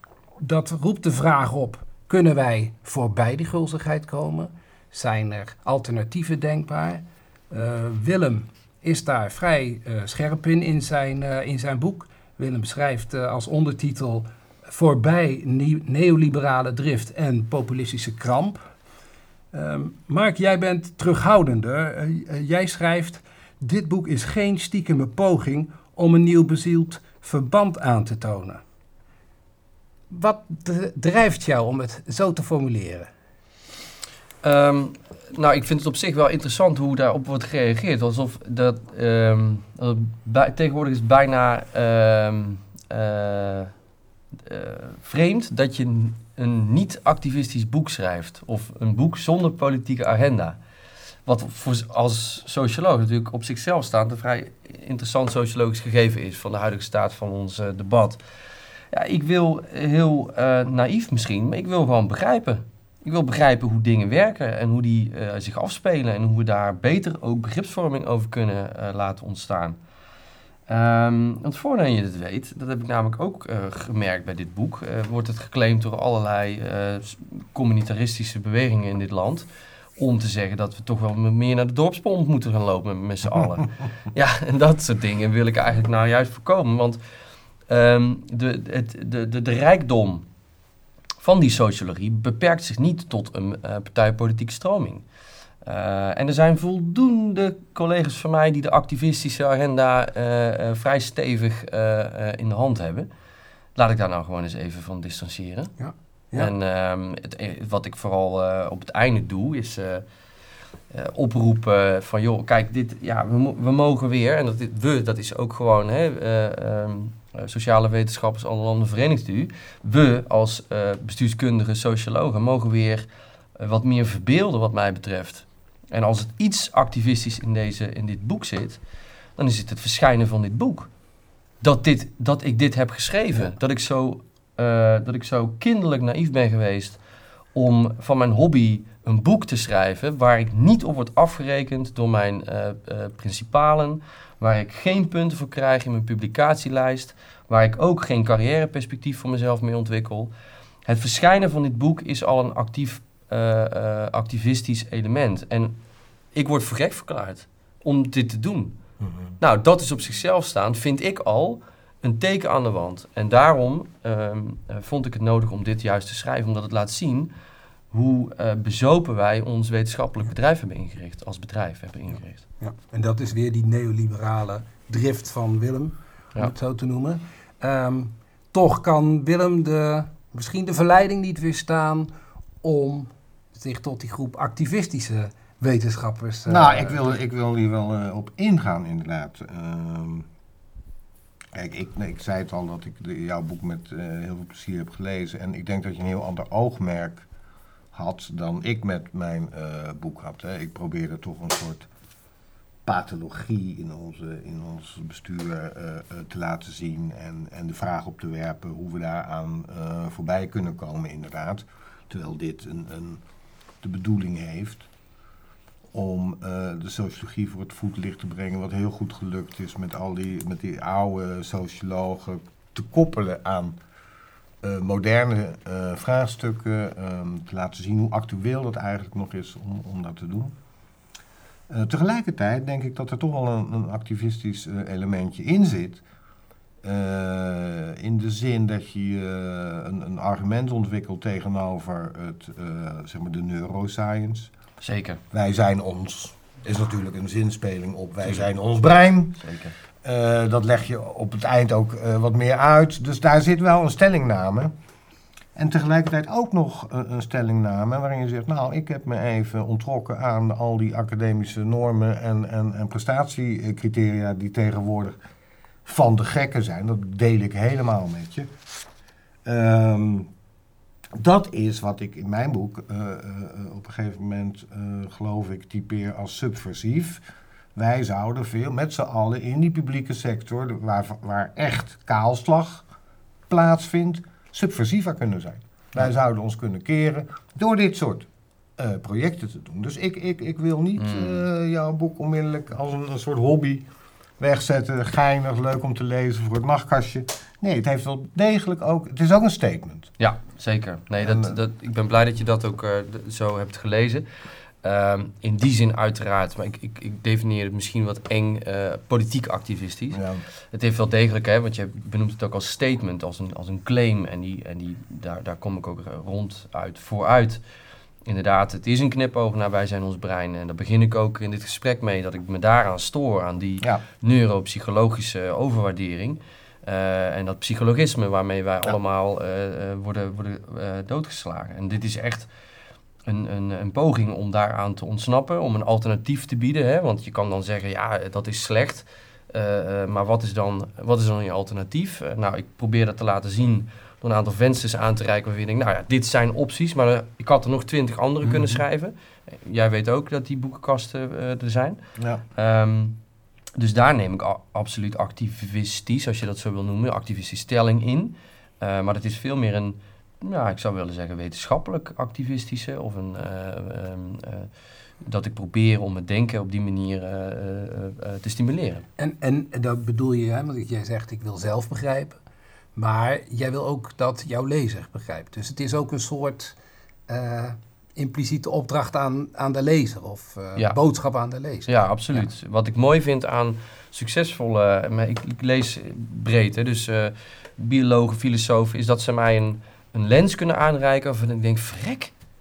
dat roept de vraag op: kunnen wij voorbij die gulzigheid komen? Zijn er alternatieven denkbaar? Eh, Willem is daar vrij eh, scherp in in zijn, eh, in zijn boek. Willem schrijft als ondertitel Voorbij neoliberale drift en populistische kramp. Ehm, Mark, jij bent terughoudender. Eh, eh, jij schrijft: Dit boek is geen stiekeme poging om een nieuw bezield verband aan te tonen. Wat drijft jou om het zo te formuleren? Ehm, nou, ik vind het op zich wel interessant hoe daarop wordt gereageerd. Alsof dat, ehm, tegenwoordig is bijna eh, vreemd dat je een- niet-activistisch boek schrijft. Of een boek zonder politieke agenda. Wat voor, als socioloog natuurlijk op zichzelf staand een vrij interessant sociologisch gegeven is van de huidige staat van ons eh, debat. Ja, ik wil heel eh, naïef misschien, maar ik wil gewoon begrijpen. Ik wil begrijpen hoe dingen werken en hoe die eh, zich afspelen en hoe we daar beter ook begripsvorming over kunnen laten ontstaan. Ehm, want voordat je het weet, dat heb ik namelijk ook eh, gemerkt bij dit boek, eh, wordt het geclaimd door allerlei eh, communitaristische bewegingen in dit land. Om te zeggen dat we toch wel meer naar de dorpspomp moeten gaan lopen met, z'n allen. ja, en dat soort dingen wil ik eigenlijk nou juist voorkomen. Want ehm, de, het, de, de, de rijkdom van die sociologie beperkt zich niet tot een partijpolitieke stroming. Eh, en er zijn voldoende collega's van mij die de activistische agenda eh, eh, vrij stevig in de hand hebben. Laat ik daar nou gewoon eens even van distancieren. Ja. En ehm, het, eh, wat ik vooral op het einde doe, is oproepen van joh, kijk, dit, ja, we, we mogen weer, en dat, dit- we, dat is ook gewoon hè, eh, ehm, eh, sociale wetenschappers, alle landen verenigd u. We als bestuurskundige sociologen mogen weer wat meer verbeelden wat mij betreft. En als het iets activistisch in, deze, in dit boek zit, dan is het het verschijnen van dit boek. Dat, dit, dat ik dit heb geschreven. Ja. Dat, ik zo, eh, dat ik zo kinderlijk naïef ben geweest om van mijn hobby een boek te schrijven waar ik niet op word afgerekend door mijn eh, eh, principalen, waar ik geen punten voor krijg in mijn publicatielijst, waar ik ook geen carrièreperspectief voor mezelf mee ontwikkel. Het verschijnen van dit boek is al een actief, eh, eh, activistisch element. En ik word voor gek verklaard om dit te doen. Nou, dat is op zichzelf staan, vind ik al een teken aan de wand. En daarom ehm, eh, vond ik het nodig om dit juist te schrijven, omdat het laat zien hoe bezopen wij ons wetenschappelijk bedrijf hebben ingericht, als bedrijf hebben ingericht. Ja. En dat is weer die neoliberale drift van Willem, om Ja. het zo te noemen. Ehm, toch kan Willem de, misschien de verleiding niet weerstaan om zich tot die groep activistische wetenschappers. eh, Nou, ik wil, ik wil hier wel eh, op ingaan, inderdaad. Ehm, kijk, ik, ik zei het al dat ik de- jouw boek met eh, heel veel plezier heb gelezen. En ik denk dat je een heel ander oogmerk had dan ik met mijn boek had. Hè. Ik probeerde toch een soort pathologie in, onze, in ons bestuur te laten zien. En, en de vraag op te werpen hoe we daaraan voorbij kunnen komen, inderdaad. Terwijl dit een, een, de bedoeling heeft om eh, de sociologie voor het voetlicht te brengen, wat heel goed gelukt is met al die, met die oude sociologen te koppelen aan eh, moderne eh, vraagstukken, ehm, te laten zien hoe actueel dat eigenlijk nog is om, om dat te doen. Tegelijkertijd denk ik dat er toch wel een, een activistisch elementje in zit. Eh, in de zin dat je eh, een, een argument ontwikkelt tegenover het, eh, zeg maar de neuroscience. Zeker, Wij zijn ons, is natuurlijk een zinspeling op wij zijn ons brein. zeker. Dat leg je op het eind ook wat meer uit. Dus daar zit wel een stellingname. En tegelijkertijd ook nog een, een stellingname waarin je zegt, nou, ik heb me even ontrokken aan al die academische normen en, en, en prestatiecriteria die tegenwoordig van de gekken zijn. Dat deel ik helemaal met je. Ehm, dat is wat ik in mijn boek eh, eh, op een gegeven moment, eh, geloof ik, typeer als subversief. Wij zouden veel met z'n allen in die publieke sector, waar, waar echt kaalslag plaatsvindt, subversiever kunnen zijn. Wij zouden ons kunnen keren door dit soort projecten te doen. Dus ik, ik, ik wil niet Mm. eh, jouw boek onmiddellijk als een, een soort hobby wegzetten. Geinig, leuk om te lezen voor het nachtkastje. Nee, het heeft wel degelijk ook. Het is ook een statement. Ja, zeker. Nee, En, dat, eh, dat, ik ben blij dat je dat ook eh, zo hebt gelezen. Ehm, in die zin uiteraard, maar ik, ik, ik definieer het misschien wat eng eh, politiek activistisch. Ja. Het heeft wel degelijk, hè, want je benoemt het ook als statement, als een, als een claim. En, die, en die, daar, daar kom ik ook rond uit vooruit. Inderdaad, het is een knipoog naar wij zijn ons brein. En daar begin ik ook in dit gesprek mee, dat ik me daaraan stoor, aan die ja. neuropsychologische overwaardering. Eh, en dat psychologisme waarmee wij Ja. allemaal eh, eh, worden, worden doodgeslagen. En dit is echt een, een, een poging om daaraan te ontsnappen, om een alternatief te bieden. Hè? Want je kan dan zeggen, ja, dat is slecht. Maar wat is, dan, wat is dan je alternatief? Nou, ik probeer dat te laten zien door een aantal vensters aan te reiken waarvan je denkt, nou ja, dit zijn opties, maar eh, ik had er nog twintig andere kunnen Mhm. schrijven. Jij weet ook dat die boekenkasten eh, er zijn. ja. Ehm, dus daar neem ik a- absoluut activistisch, als je dat zo wil noemen, activistisch stelling in. Eh, maar het is veel meer een, ja, ik zou willen zeggen wetenschappelijk activistische. Of een, eh, ehm, eh, dat ik probeer om het denken op die manier eh, eh, eh, te stimuleren. En, en dat bedoel je, hè, want jij zegt ik wil zelf begrijpen. Maar jij wil ook dat jouw lezer begrijpt. Dus het is ook een soort eh, impliciete opdracht aan, aan de lezer. Of eh, Ja. boodschap aan de lezer. Ja, absoluut. Wat ik mooi vind aan succesvolle, maar ik, ik lees breed, hè, dus eh, biologen, filosofen, is dat ze mij een, een lens kunnen aanreiken waarvan ik denk, vrek,